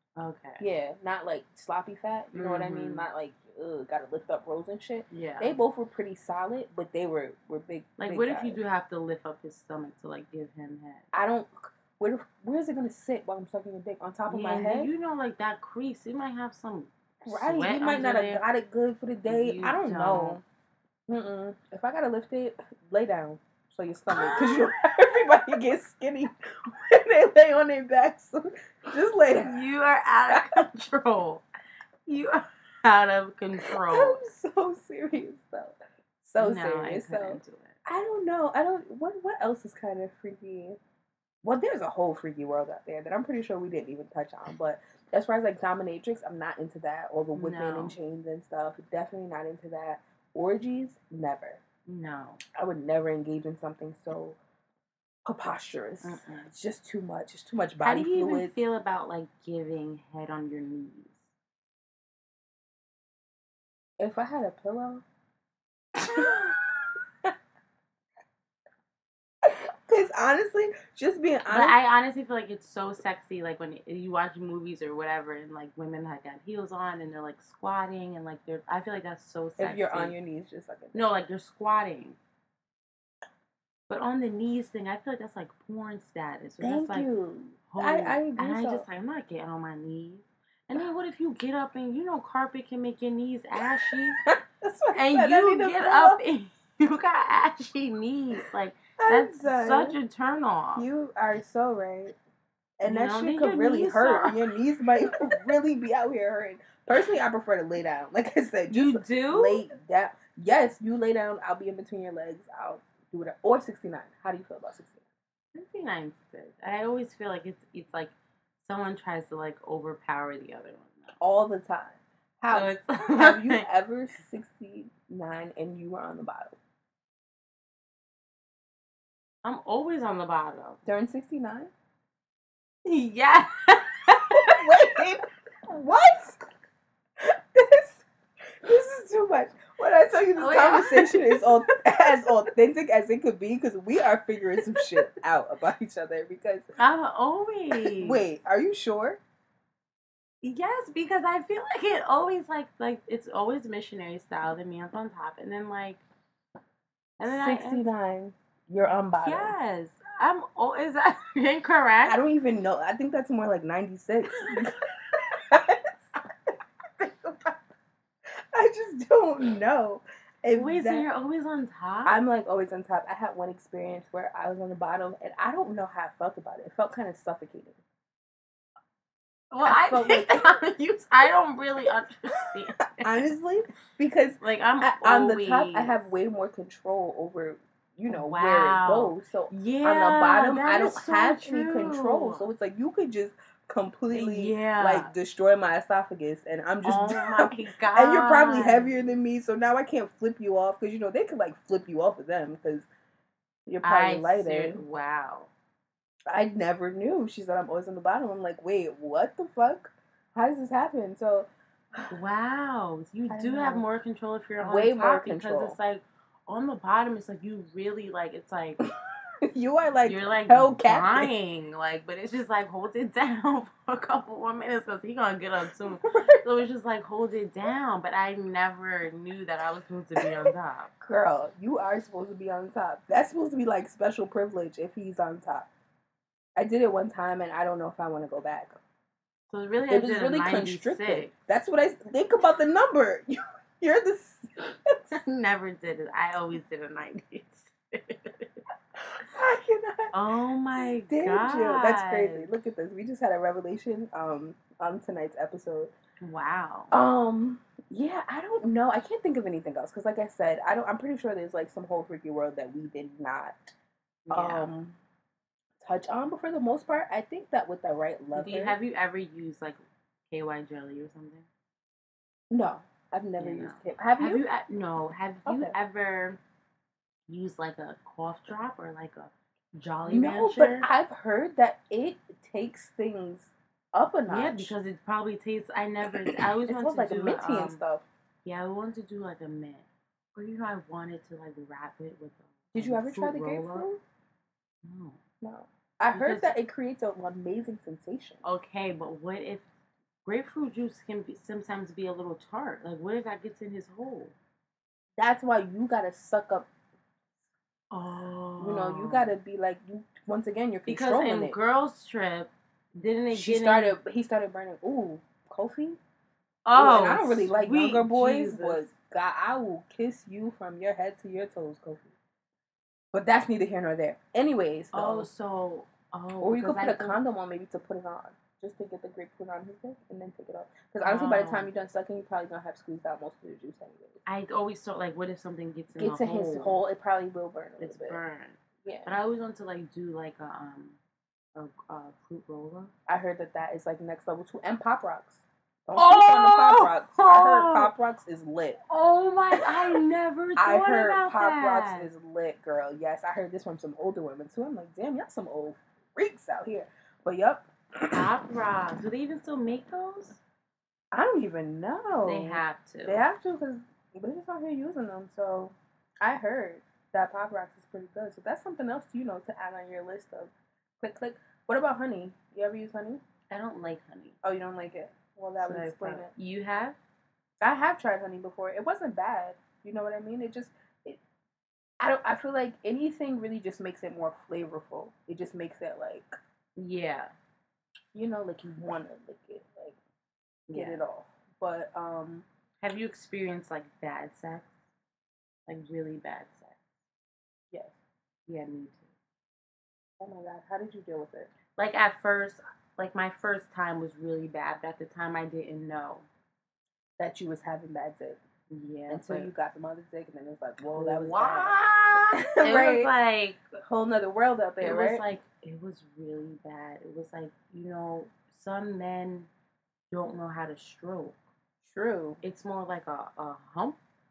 Okay. Yeah, not like sloppy fat. You know what I mean? Mhm. Not like ugh, gotta lift up rolls and shit. Yeah. They both were pretty solid, but they were were big. like big what if you guys. do have to lift up his stomach to like give him head? I don't. Where where is it gonna sit while I'm sucking your dick on top of Yeah, my and head? You know, like that crease, it might have some Right, sweat you might not under have there. got it good for the day. You I don't, know. Mm-mm. If I gotta lift it, lay down so your stomach, because you everybody gets skinny when they lay on their back. So just lay down. You are out of control. You are out of control. I'm so serious though, so no, serious. I So couldn't do it. I don't know. I don't. What what else is kind of freaky? Well, there's a whole freaky world out there that I'm pretty sure we didn't even touch on. But as far as like dominatrix, I'm not into that. Or the woodman No. and chains and stuff. Definitely not into that. Orgies, never. No. I would never engage in something so preposterous. Mm-mm. It's just too much. It's too much How body do you even fluid. feel about like giving head on your knees? if I had a pillow, because honestly, just being But honest, I honestly feel like it's so sexy, like when you watch movies or whatever, and like women have got heels on and they're like squatting and like they're. I feel like that's so sexy. if you're on your knees, just like a No, like they're squatting. But on the knees thing, I feel like that's like porn status. Or Thank that's like you. whole- I- I agree And I so. just like, I'm not getting on my knees. And then what if you get up and you know carpet can make your knees ashy, That's what I and said, I you need a get pillow. up and you got ashy knees. Like I'm that's done. such a turn off. You are so right. And You that know, shit then could your really knees hurt. are- Your knees might really be out here hurting. Personally, I prefer to lay down. Like I said, just you do. lay down. Yes, you lay down. I'll be in between your legs. I'll do whatever. Or 69. How do you feel about 69? 69's good. I always feel like it's it's like someone tries to like overpower the other one. All the time. So How it's like, have you ever 69 and you were on the bottom? I'm always on the bottom. During 69? Yeah. Wait, what? This, this is too much. When I tell you this Oh, yeah. conversation is all, as authentic as it could be, because we are figuring some shit out about each other. Because I'm always. wait, are you sure? Yes, because I feel like it always like like it's always missionary style. The man's on top, and then like, and then I. nine. You're on bottom. Yes, I'm. Oh, is that I incorrect? don't even know. I think that's more like ninety six. I just don't know. If Wait, that- so you're always on top? I'm like always on top. I had one experience where I was on the bottom, and I don't know how I felt about it. It felt kind of suffocating. well, I I, felt think like- that I'm used. I don't really understand. Honestly, because Like I'm I, on the always- top, I have way more control over you know Wow. where it goes. So Yeah, on the bottom, that I don't is so have any true. control. So it's like you could just completely yeah, like destroy my esophagus, and I'm just oh my god, and you're probably heavier than me. So now I can't flip you off because you know they could like flip you off of them because you're probably I lighter. ser- wow. I never knew. She said I'm always on the bottom. I'm like, wait, what the fuck? How does this happen? So Wow, you I do know. have more control if you're on Way top more control. because it's like on the bottom, it's like you really like it's like you are like you're like hell cat. dying, like but it's just like hold it down for a couple more minutes because he gonna get up soon. so it's just like hold it down. But I never knew that I was supposed to be on top. girl. You are supposed to be on top. That's supposed to be like special privilege if he's on top. I did it one time, and I don't know if I want to go back. So really, I It was did a really 96. constricted. That's what I think about the number. You're the s- I never did it. I always did a nineties. I cannot. Oh my Did god, you? That's crazy. Look at this. We just had a revelation um on tonight's episode. Wow. Um yeah, I don't know. I can't think of anything else cuz like I said, I don't I'm pretty sure there's like some whole freaky world that we did not Yeah. um touch on, but for the most part, I think that with the right level Do you, have you ever used like KY jelly or something? No, I've never Yeah. used it. Have, Have you? you? e- no. Have you Okay. ever used like a cough drop or like a Jolly No, but Rancher? I've heard that it takes things up a notch. yeah, because it probably tastes. I never. I always it wanted smells to like a do minty um, and stuff. Yeah, I wanted to do like a mint, or you know, I wanted to like wrap it with. A, Did you like, ever fruit try the roll-up. grapefruit? No. No. I Because- Oh. heard that it creates an amazing sensation. Okay, but what if grapefruit juice can be, sometimes be a little tart? Like, what if that gets in his hole? That's why you gotta suck up. Oh, You know, you gotta be like you. Once again, you're because controlling in it. Girls Trip, didn't it she get in- started. He started burning. Ooh, Kofi. Oh, Ooh, and I don't really like sweet younger boys, Jesus. but God, I will kiss you from your head to your toes, Kofi. But that's neither here nor there. Anyways, oh, though, so oh, or you could because put I a thought- condom on maybe to put it on, just to get the grapefruit on his dick and then take it off. Because honestly, by the Oh. time you're done sucking, you probably gonna have squeezed out most of the juice anyway. I always thought like, what if something gets in Gets the in his hole, it probably will burn a It's little bit. burned. Yeah. But I always wanted to like do like a um a, a fruit roller. I heard that that is like next level too, and pop rocks. Don't sleep on the Oh! pop rocks. I heard Oh! pop rocks is lit. Oh my! I never I thought heard about pop that. rocks is lit, girl. Yes, I heard this from some older women too. I'm like, damn, y'all some old freaks out here. But yep, Pop rocks. Do they even still make those? I don't even know. They have to. They have to because we're just out here using them. So I heard that pop rocks is pretty good. So that's something else you know to add on your list of click click. What about honey? You ever use honey? I don't like honey. Oh, you don't like it? Well, that So would I explain prob- it. You have? I have tried honey before. It wasn't bad. You know what I mean? It just it I don't I feel like anything really just makes it more flavorful. It just makes it like Yeah. you know, like you wanna lick it, like get yeah. it off. But um Have you experienced like bad sex? Like really bad sex? yes. Yeah, me too. Oh my god, how did you deal with it? Like at first, like my first time was really bad, but at the time I didn't know. That you was having bad dick Yeah. until but- you got the mother dick and then it was like, Whoa, that was bad. What? It was Right. like whole nother world out there, it right? was like it was really bad. It was like you know some men don't know how to stroke. True. It's more like a, a hump.